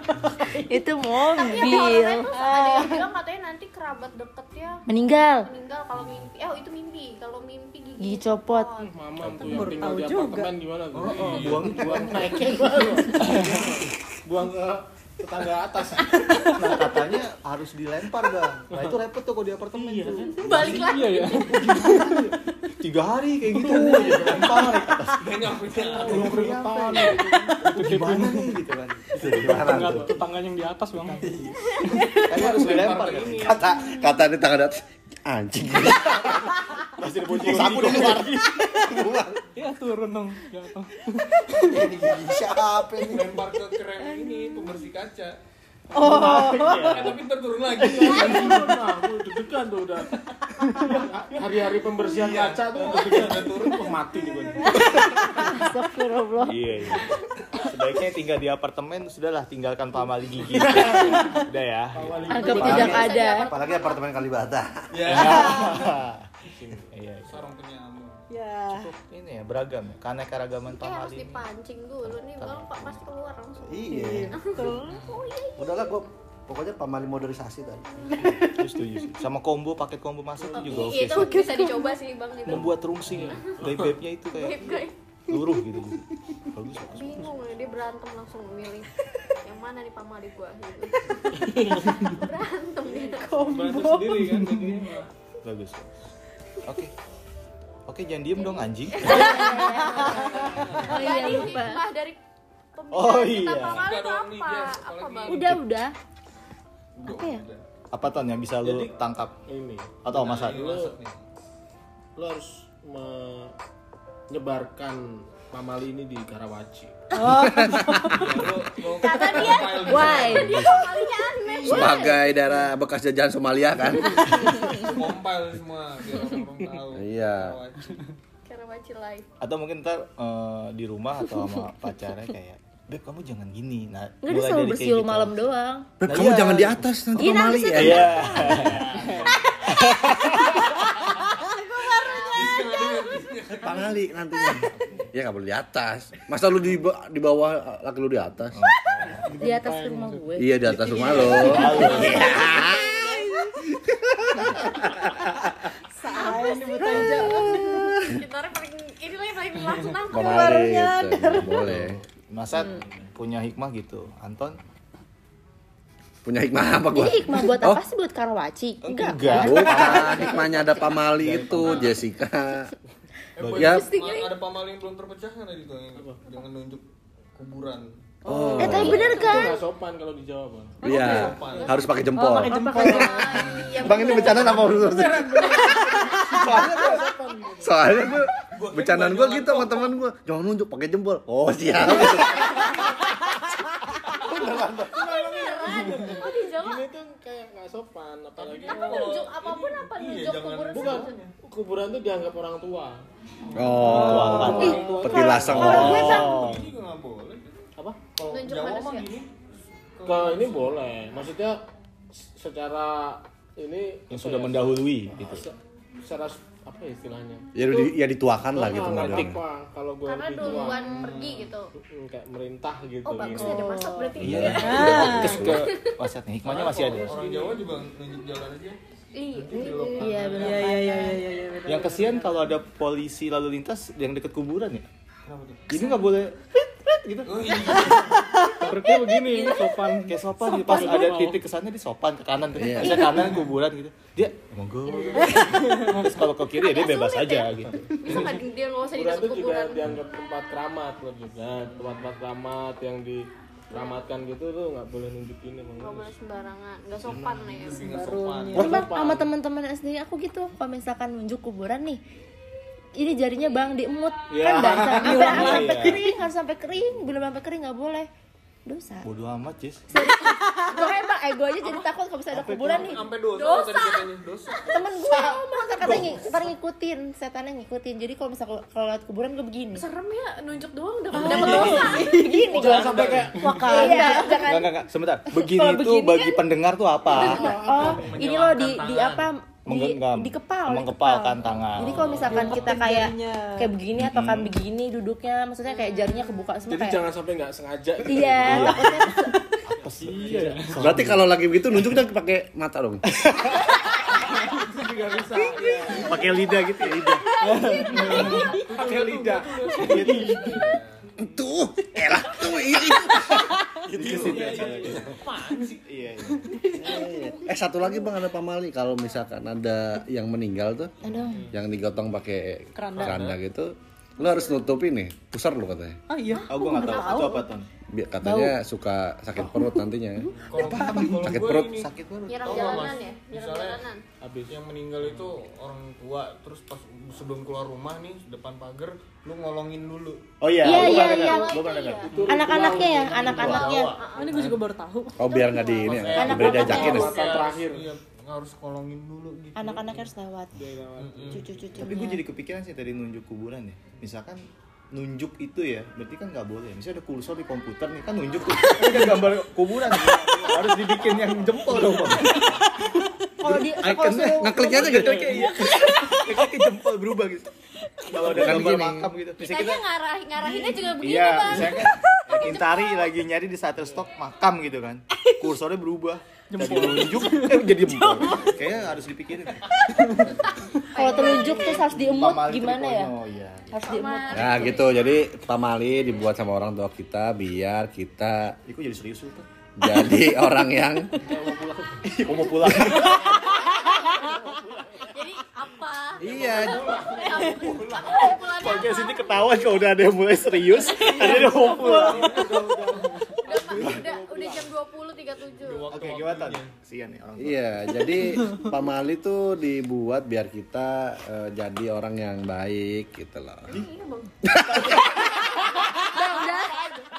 Itu tapi yang mobil. tuh ada yang bilang katanya nanti kerabat deketnya Meninggal. meninggal kalau mimpi oh itu mimpi kalau mimpi gigi copot. Mamam tuh yang tinggal tahu di juga. apartemen gimana tuh? buang buang naiknya gimana? buang ke tetangga atas. nah katanya harus dilempar bang. Nah itu repot tuh kalau di apartemen tuh. balik lagi. Iya ya. tiga hari kayak gitu aja dilempar. Naik atas belum itu gimana nih gitu kan? Tetangga tetangganya yang di atas bang. kayaknya harus dilempar kan Kata kata di tangan atas anjing. pasti dipuncing sapu di luar Iya turun dong. Jatuh. Gigi siapa ini? lempar ke krem ini pembersih kaca. oh Eh tapi ntar turun lagi. Nah, gue deg-degan tuh udah. Hari-hari pembersihan kaca tuh deg-degan udah turun kok mati nih gue. Astagfirullah. iya iya sebaiknya tinggal di apartemen sudahlah tinggalkan pamali gigi udah ya Anggap tidak ada. Apalagi apartemen Kalibata. Ya. Iya. Sarung penyambung. ya. Ini ya beragam ya. Keanekaragaman kayak harus dipancing dulu nih bang. Pak pasti keluar langsung? Iya. oh iya Udahlah gua pokoknya pamali modernisasi tadi. Setuju sih. Sama combo paket combo masak itu juga oke iya itu bisa dicoba sih bang itu membuat rungsing. Gaib-gaibnya itu kayak gaib. luruh gitu gitu. Bagus bagus bingung ya. Dia berantem langsung memilih yang mana nih pamali gua? Gitu berantem dia. Bantu sendiri kan jadinya. bagus oke oke jangan diem dong anjing Oh iya lupa. hikmah dari Oh, kita iya. itu apa bang Udah udah. Apa ya? apa ton yang bisa lu tangkap Ini. atau masak nih. Lo harus menyebarkan pamali ini di Karawaci. kata dia Why? dia pamalinya aneh Sebagai daerah bekas jajahan Somalia kan. Compile semua tahu. Iya. Karawaci live atau mungkin ntar eh, di rumah atau sama pacarnya kayak beb kamu jangan gini nah Enggak dia selalu bersiul malam doang. Beb, kamu jangan di atas nanti Iya, nanti ya. iya Pamali nantinya. Ya nggak boleh di atas. Masa lu di, ba- di bawah laki lu di atas? Di atas rumah gue. Iya di atas rumah lo. Aja? gitarnya paling ini lah yang paling langsung nangkep. Pamali gitu. Boleh. masa punya hikmah gitu? Anton? Punya hikmah apa gua? Jadi hikmah buat apa sih? Buat Karawaci? Enggak. enggak. Bukan, hikmahnya ada pamali itu, Jessica. Ya, Ma- ada pamali yang belum terpecah kan tadi tuh yang jangan nunjuk kuburan. oh, Eh tapi bener Itu kan? nggak sopan kalau dijawab. Iya, harus pakai jempol. pakai jempol. Iya, Bang ini bercanda apa? Urus Soalnya gua, soalnya gua bercandaan gua gitu sama teman gua. Jangan nunjuk pakai jempol. Oh, siap. oh di Jawa Gini tuh kayak nggak sopan, apalagi apa nunjuk apa pun apa Iya, nunjuk kuburan bukan sih? kuburan tuh dianggap orang tua. Oh, petilaseng. Kalau gue bang, Oh. Ini juga nggak boleh. Apa? kalau Nunjuk Jawa manusia. mah gini ke ini boleh maksudnya secara ini yang sudah ya, mendahului gitu secara apa ya istilahnya? Ya, di- ya dituakan lah gitu modelnya. kalau gue karena duluan pergi gitu. kayak merintah gitu. Oh bagus gitu. ada masak berarti. Iya. Ya udah fokus ke wasiatnya hikmahnya masih ada. Orang Jawa juga nunjuk jalan aja. Iya iya Iya iya iya iya iya. yang kesian kalau ada polisi lalu lintas yang deket kuburan ya? Kenapa tuh? Jadi nggak boleh gitu. Oh iya Sepertinya begini sopan. Kayak sopan gitu. pas ada titik kesannya di sopan ke kanan tuh Iya. bisa kanan kuburan gitu. Dia monggo. Terus kalau ke kiri ya dia bebas aja gitu. Bisa nggak dia nggak usah kuburan disebut itu juga kuburan? dianggap tempat keramat loh juga tempat-tempat keramat yang dikeramatkan gitu tuh nggak boleh nunjuk ini Bang. nggak boleh sembarangan. Nggak sopan lah ya. sopan. bang sama teman-teman SD aku gitu. Kalau misalkan nunjuk kuburan nih ini jarinya bang diemut. Ya, kan basah sampai, iya, sampai kering harus sampai kering. Belum sampai kering nggak boleh dosa. Bodoh amat Jis gue bang ego aja jadi takut kalau bisa ada kuburan nih. Sampai dosa, tadi katanya dosa. Temen gue ngomong katanya ng ntar ngikutin setannya ngikutin. Jadi kalau misalkan kalau lewat kuburan gue begini. Serem ya nunjuk doang dapat dapat dosa. Begini. Jangan sampai kayak Wakanda. Iya jangan. Enggak, enggak. Sebentar. Begini itu begini bagi pendengar tuh apa? oh ini loh di di apa Menggenggam. di kepal di Mengepalkan tangan. jadi kalau misalkan kita kayak jarinya. kayak begini atau kan begini duduknya maksudnya kayak jarinya kebuka semua jadi kayak jangan sampai nggak sengaja gitu. iya takutnya iya Berarti kalau lagi begitu nunjuknya pakai mata dong. juga bisa iya. Pakai lidah gitu ya, lidah. pakai lidah Tuh, elah tuh ini. Gitu Iya, iya. Eh satu lagi bang ada pamali kalau misalkan ada yang meninggal tuh, aduh yang digotong pakai Keranda. keranda gitu, lo harus nutupin nih, pusar lo katanya. Oh iya. Oh, gua enggak tahu. Itu apa? Biar katanya suka sakit perut nantinya. kalau Sakit gue perut. ini Sakit banget. nyerang nggak, jalanan Mas? ya nyerang Misalnya- jalanan habis yang meninggal itu orang tua terus pas sebelum keluar rumah nih depan pagar lu ngolongin dulu Oh iya, Iya, gua iya, iya. dengar. anak-anaknya ya anak-anaknya Oh, ini gue juga baru tahu. Oh biar nggak di ini, ya, Anak-anak beri diajakin ya. Terakhir iya harus ngolongin dulu gitu anak-anaknya harus lewat cucu-cucunya Tapi gue jadi kepikiran sih tadi nunjuk kuburan ya. Misalkan nunjuk itu ya, berarti kan nggak boleh. Misalnya ada kursor di komputer nih, kan nunjuk tuh. Kan gambar kuburan. Harus dibikin yang jempol dong. Kalau di kalau Ikonnya suruh ngeklik aja gitu. Kayak iya. Kayak jempol berubah gitu. Kalau ada gambar makam gitu. Misalnya kita ngarah ngarahinnya juga begini Iya, bang misalnya kan ya, Kintari lagi nyari di Shutterstock makam gitu kan. Kursornya berubah. Jadi nunjuk, eh jadi jempol. Kayaknya harus dipikirin. kalau telunjuk terus harus diemut gimana ya? Oh iya. harus diemut. Nah gitu, jadi pamali dibuat sama orang tua kita biar kita kok jadi serius tuh? jadi orang yang Kok mau pulang? jadi apa? Iya. Podcast ini ketahuan kalau udah ada yang mulai serius, ada yang mau pulang. Udah udah udah jam 20.37 Oke, gimana? Sian nih orang tua. Iya, jadi pamali tuh dibuat biar kita eh, jadi orang yang baik gitu loh. iya bang